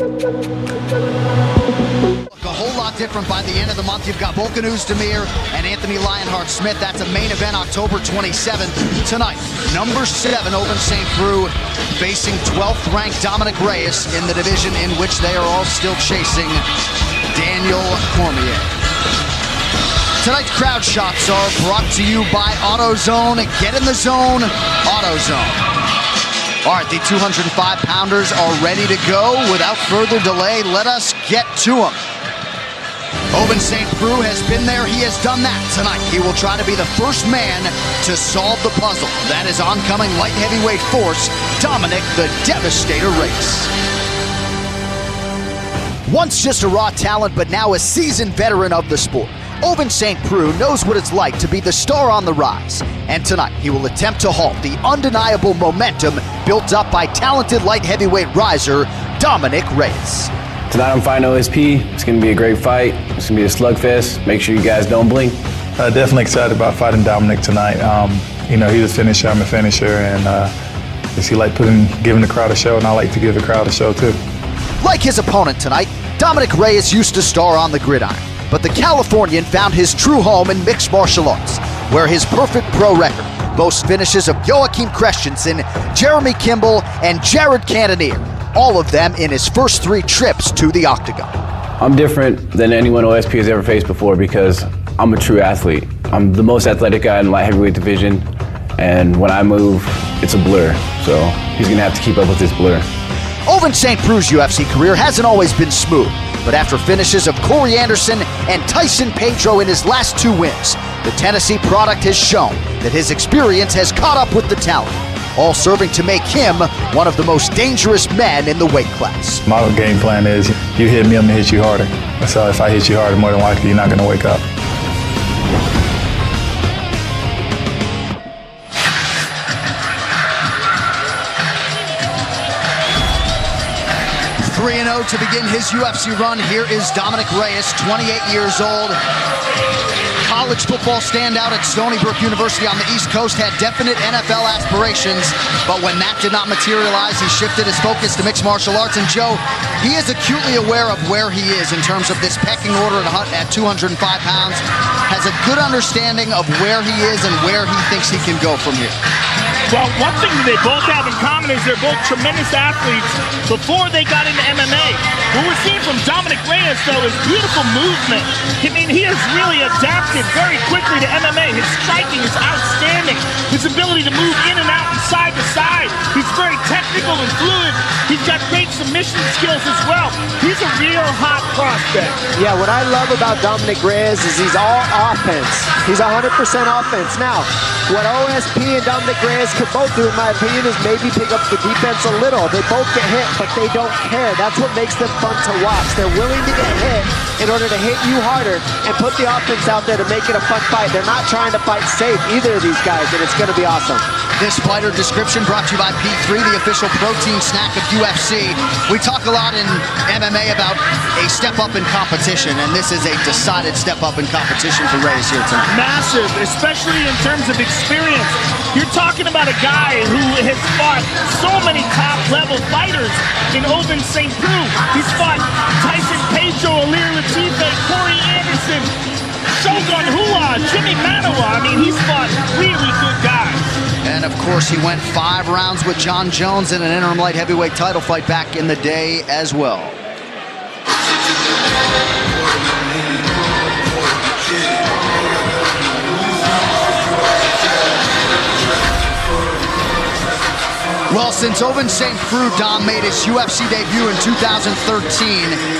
whole lot different by the end of the month. You've got Volkan Oezdemir and Anthony Lionheart Smith. That's a main event October 27th. Tonight, number seven, Ovince St. Preux, facing 12th ranked Dominick Reyes in the division in which they are all still chasing Daniel Cormier. Tonight's crowd shots are brought to you by AutoZone. Get in the zone, AutoZone. All right, the 205 pounders are ready to go. Without further delay, let us get to them. Ovince St. Preux has been there. He has done that tonight. He will try to be the first man to solve the puzzle. That is oncoming light heavyweight force, Dominick the Devastator Reyes. Once just a raw talent, but now a seasoned veteran of the sport. Ovince St. Preux knows what it's like to be the star on the rise. And tonight, he will attempt to halt the undeniable momentum built up by talented light heavyweight riser Dominick Reyes. Tonight I'm fighting OSP. It's going to be a great fight. It's going to be a slugfest. Make sure you guys don't blink. Uh, definitely excited about fighting Dominick tonight. Um, you know, he's a finisher, I'm a finisher, and uh, he like putting, giving the crowd a show, and I like to give the crowd a show too. Like his opponent tonight, Dominick Reyes used to star on the gridiron but the Californian found his true home in mixed martial arts, where his perfect pro record boasts finishes of Joachim Christensen, Jeremy Kimball, and Jared Cannonier, all of them in his first three trips to the octagon. I'm different than anyone OSP has ever faced before because I'm a true athlete. I'm the most athletic guy in light heavyweight division, and when I move, it's a blur. So he's gonna have to keep up with this blur. Ovince St. Preux's UFC career hasn't always been smooth. But after finishes of Corey Anderson and Tyson Pedro in his last two wins, the Tennessee product has shown that his experience has caught up with the talent, all serving to make him one of the most dangerous men in the weight class. My game plan is you hit me, I'm gonna hit you harder. So if I hit you harder, more than likely you're not gonna wake up. 3 0 to begin his UFC run. Here is Dominick Reyes, 28 years old. College football standout at Stony Brook University on the East Coast had definite NFL aspirations, but when that did not materialize, he shifted his focus to mixed martial arts. And Joe, he is acutely aware of where he is in terms of this pecking order and hut at 205 pounds, has a good understanding of where he is and where he thinks he can go from here. Well, one thing that they both have in common is they're both tremendous athletes before they got into MMA. What we're seeing from Dominick Reyes, though, is beautiful movement. I mean, he has really adapted very quickly to MMA. His striking is outstanding. His ability to move in and out and side to side. He's very technical and fluid. He's got great submission skills as well. He's a real hot prospect. Yeah, what I love about Dominick Reyes is he's all offense. He's 100% offense. Now, what OSP and Dominick Reyes could both do, in my opinion, is maybe pick up the defense a little. They both get hit, but they don't care. That's what makes them fun to watch. They're willing to get hit in order to hit you harder and put the offense out there to make it a fun fight. They're not trying to fight safe, either of these guys, and it's going to be awesome. This fighter description brought to you by P3, the official protein snack of UFC. We talk a lot in MMA about a step up in competition, and this is a decided step up in competition for Reyes here tonight. Massive, especially in terms of experience. You're talking about a guy who has fought so many top level fighters in Ovince St. Preux. He's fought Tyson Pedro, Ilir Latifi, Corey Anderson, Shogun Rua, Jimmy Manuwa. I mean, he's fought really good guys. And of course, he went five rounds with Jon Jones in an interim light heavyweight title fight back in the day as well. Well, since Ovince St. Preux Dom made his UFC debut in 2013,